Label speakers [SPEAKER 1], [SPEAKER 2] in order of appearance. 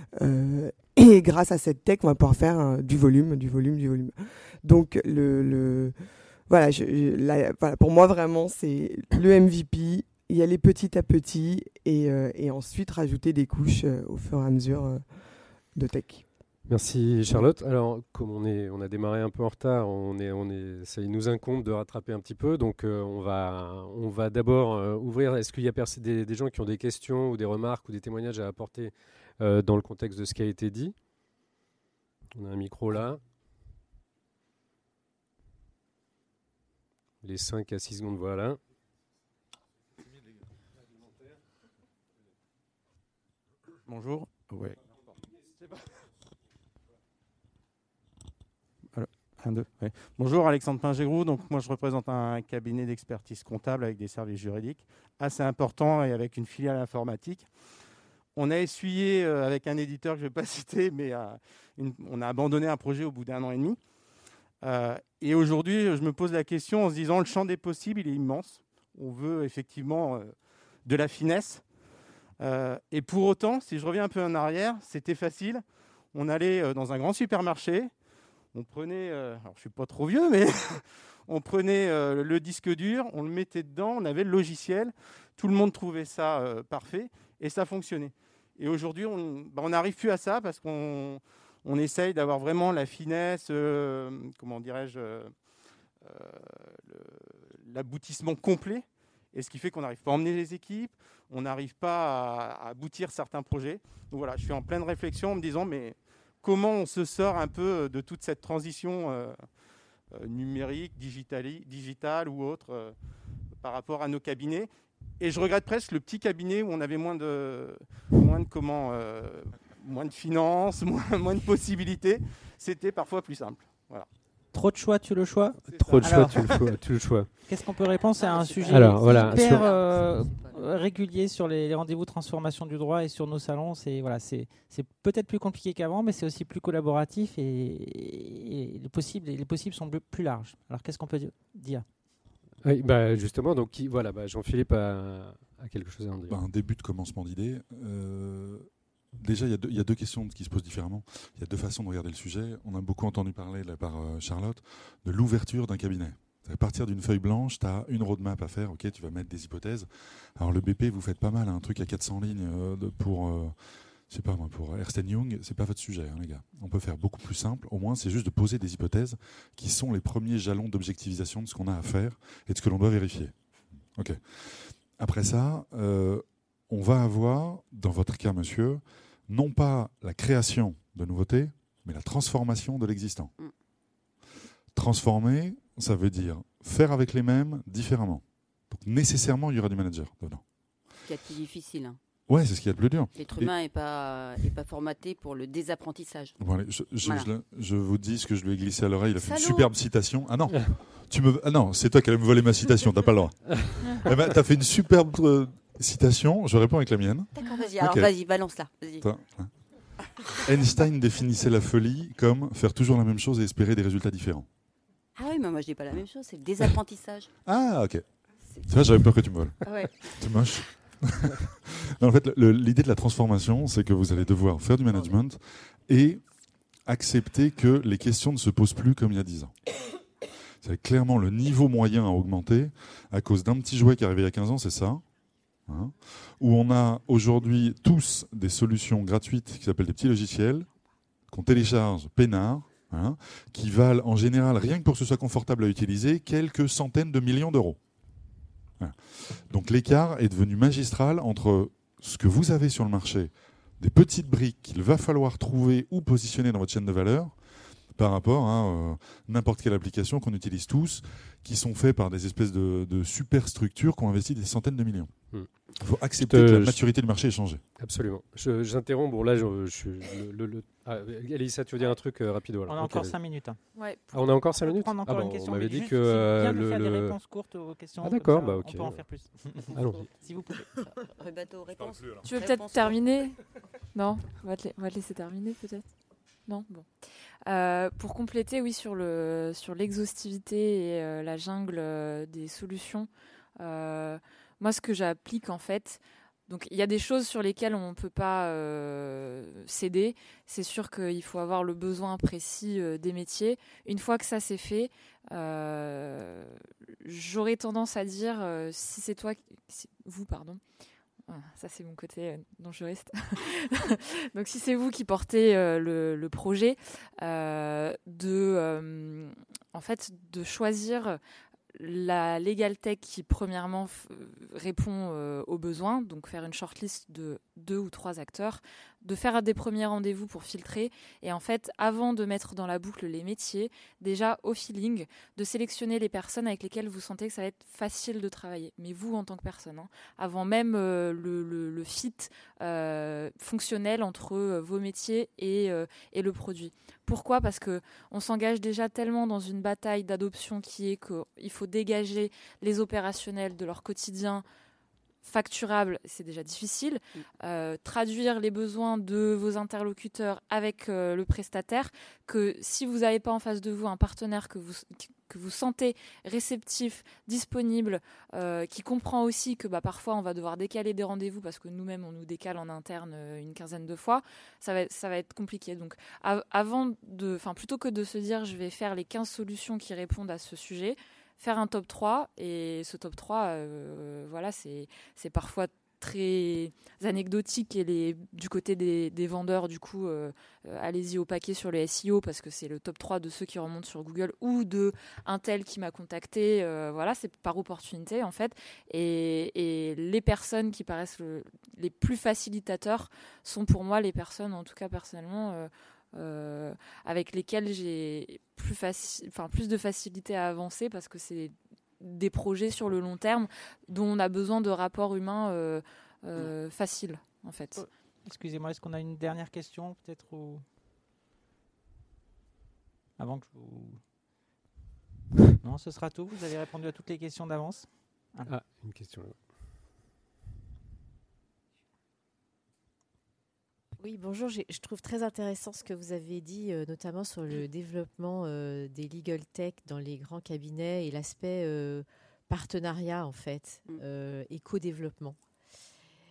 [SPEAKER 1] euh, et grâce à cette tech, on va pouvoir faire du volume, du volume, du volume. Donc, le, le voilà, pour moi, vraiment, c'est le MVP, y aller petit à petit et, et ensuite rajouter des couches au fur et à mesure de tech.
[SPEAKER 2] Merci Charlotte. Alors, comme on, est, on a démarré un peu en retard, on est, on est, ça nous incombe de rattraper un petit peu. Donc, euh, on va, d'abord euh, ouvrir. Est-ce qu'il y a des, gens qui ont des questions ou des remarques ou des témoignages à apporter euh, dans le contexte de ce qui a été dit? On a un micro là. Les 5 à 6 secondes, voilà.
[SPEAKER 3] Bonjour. Ouais. Bonjour, Alexandre Pingegrou. Donc, moi, je représente un cabinet d'expertise comptable avec des services juridiques assez importants et avec une filiale informatique. On a essuyé euh, avec un éditeur que je ne vais pas citer, mais euh, on a abandonné un projet au bout d'un an et demi. Euh, et aujourd'hui, je me pose la question en se disant le champ des possibles, est immense. On veut effectivement de la finesse. et pour autant, si je reviens un peu en arrière, c'était facile. On allait dans un grand supermarché, on prenait, euh, alors je suis pas trop vieux, mais on prenait euh, le disque dur, on le mettait dedans, on avait le logiciel, tout le monde trouvait ça euh, parfait et ça fonctionnait. Et aujourd'hui, on bah, n'arrive plus à ça parce qu'on on essaye d'avoir vraiment la finesse, comment dirais-je, l'aboutissement complet. Et ce qui fait qu'on n'arrive pas à emmener les équipes, on n'arrive pas à, aboutir certains projets. Donc voilà, je suis en pleine réflexion en me disant, mais comment on se sort un peu euh, de toute cette transition euh, euh, numérique, digitale ou autre par rapport à nos cabinets. Et je regrette presque le petit cabinet où on avait moins de, finances, moins, moins de possibilités. C'était parfois plus simple. Voilà.
[SPEAKER 4] Trop de choix, tu le choix
[SPEAKER 2] Trop de choix, tu le choix. Tu le choix.
[SPEAKER 4] Qu'est-ce qu'on peut répondre? C'est un sujet Alors, voilà, hyper euh, régulier sur les, rendez-vous transformation du droit et sur nos salons. C'est voilà, c'est peut-être plus compliqué qu'avant, mais c'est aussi plus collaboratif et, les possibles les possibles sont plus larges. Alors qu'est-ce qu'on peut dire?
[SPEAKER 2] Oui, bah justement, donc voilà, bah Jean-Philippe a, quelque chose à en dire.
[SPEAKER 5] Bah, un début de commencement d'idée. Euh, Déjà, il y, a deux, questions qui se posent différemment. Il y a deux façons de regarder le sujet. On a beaucoup entendu parler par euh, Charlotte de l'ouverture d'un cabinet. À partir d'une feuille blanche, tu as une roadmap à faire. Ok, tu vas mettre des hypothèses. Alors le BP, vous faites pas mal, un truc à 400 lignes euh, pour, euh, je sais pas pour Ersten Young, c'est pas votre sujet, hein, les gars. On peut faire beaucoup plus simple. Au moins, c'est juste de poser des hypothèses qui sont les premiers jalons d'objectivisation de ce qu'on a à faire et de ce que l'on doit vérifier. Ok. Après ça, on va avoir, dans votre cas, monsieur, non pas la création de nouveautés, mais la transformation de l'existant. Mm. Transformer, ça veut dire faire avec les mêmes différemment. Donc nécessairement, il y aura du manager dedans.
[SPEAKER 6] Ce qui est plus difficile. Hein.
[SPEAKER 5] Ouais, c'est ce qui est le plus dur.
[SPEAKER 6] L'être humain n'est pas, pas formaté pour le désapprentissage.
[SPEAKER 5] je, vous dis ce que je lui ai glissé à l'oreille. Il a fait une superbe citation. Ah non, tu me, ah non, c'est toi qui allais me voler ma citation. T'as pas le droit. eh ben, t'as fait une superbe euh, Citation, je réponds avec la mienne.
[SPEAKER 6] D'accord, vas-y, alors vas-y, balance-la.
[SPEAKER 5] Einstein définissait la folie comme faire toujours la même chose et espérer des résultats différents.
[SPEAKER 6] Ah oui, mais moi je dis pas la même chose, c'est le désapprentissage.
[SPEAKER 5] Ah, ok. C'est vrai, j'avais peur que tu me voles.
[SPEAKER 6] Ah ouais.
[SPEAKER 5] C'est moche. en fait, l'idée de la transformation, c'est que vous allez devoir faire du management et accepter que les questions ne se posent plus comme il y a 10 ans. C'est clairement le niveau moyen a augmenté à cause d'un petit jouet qui est arrivé il y a 15 ans, c'est ça. Hein, où on a aujourd'hui tous des solutions gratuites qui s'appellent des petits logiciels qu'on télécharge peinard, hein, qui valent en général, rien que pour que ce soit confortable à utiliser, quelques centaines de millions d'euros. Donc l'écart est devenu magistral entre ce que vous avez sur le marché, des petites briques qu'il va falloir trouver ou positionner dans votre chaîne de valeur, par rapport à euh, n'importe quelle application qu'on utilise tous, qui sont faits par des espèces de, de super structures qui ont investi des centaines de millions. Hmm. Il faut accepter que la maturité du marché ait changé.
[SPEAKER 2] Absolument. J'interromps. Bon, là, je, je le, le, ah, Elisa, tu veux dire un truc euh, rapide
[SPEAKER 4] On a encore 5 minutes. Hein.
[SPEAKER 2] Ouais, ah, on a encore 5 minutes
[SPEAKER 4] On encore ah, une question.
[SPEAKER 2] On m'avait dit
[SPEAKER 4] que. Euh, le, faire des réponses courtes aux questions.
[SPEAKER 2] Ah, d'accord, bah, ok.
[SPEAKER 4] On peut en faire plus.
[SPEAKER 2] Allons-y.
[SPEAKER 4] Si vous pouvez.
[SPEAKER 7] réponse. Tu veux peut-être terminer? Non on va, te, on va te laisser terminer, peut-être? Non? Bon. Euh, pour compléter, oui, sur le sur l'exhaustivité et euh, la jungle euh, des solutions, moi, ce que j'applique en fait, donc il y a des choses sur lesquelles on ne peut pas céder. C'est sûr qu'il faut avoir le besoin précis des métiers. Une fois que ça c'est fait, j'aurais tendance à dire, si c'est toi, vous, pardon, ça, c'est mon côté euh, non-juriste. Donc, si c'est vous qui portez euh, le, projet, euh, de, en fait, de choisir la Legal Tech qui, premièrement, répond aux besoins, donc faire une shortlist de deux ou trois acteurs, de faire des premiers rendez-vous pour filtrer et en fait, avant de mettre dans la boucle les métiers, déjà au feeling, de sélectionner les personnes avec lesquelles vous sentez que ça va être facile de travailler. Mais vous, en tant que personne, hein, avant même euh, le, fit euh, fonctionnel entre euh, vos métiers et, et le produit. Pourquoi? Parce que on s'engage déjà tellement dans une bataille d'adoption qui est qu'il faut dégager les opérationnels de leur quotidien facturable, c'est déjà difficile. Euh, traduire les besoins de vos interlocuteurs avec euh, le prestataire, que si vous n'avez pas en face de vous un partenaire que vous, que vous sentez réceptif, disponible, euh, qui comprend aussi que bah, parfois on va devoir décaler des rendez-vous parce que nous-mêmes on nous décale en interne une quinzaine de fois, ça va, ça va être compliqué. Donc avant de, enfin plutôt que de se dire je vais faire les 15 solutions qui répondent à ce sujet, faire un top 3. Et ce top 3, euh, voilà, c'est parfois très anecdotique et les, du côté des, vendeurs, du coup, euh, euh, allez-y au paquet sur le SEO parce que c'est le top 3 de ceux qui remontent sur Google ou de un tel qui m'a contacté. voilà, c'est par opportunité en fait. Et les personnes qui paraissent les plus facilitateurs sont pour moi les personnes, en tout cas personnellement, euh, avec lesquels j'ai plus, enfin, plus de facilité à avancer parce que c'est des projets sur le long terme dont on a besoin de rapports humains euh, euh, faciles, en fait.
[SPEAKER 4] Excusez-moi, est-ce qu'on a une dernière question, peut-être Avant que je vous... Non, ce sera tout. Vous avez répondu à toutes les questions d'avance?
[SPEAKER 2] Ah, une question là.
[SPEAKER 8] Oui, bonjour. Je trouve très intéressant ce que vous avez dit, euh, notamment sur le développement euh, des legal tech dans les grands cabinets et l'aspect euh, partenariat, en fait, mm. et co-développement.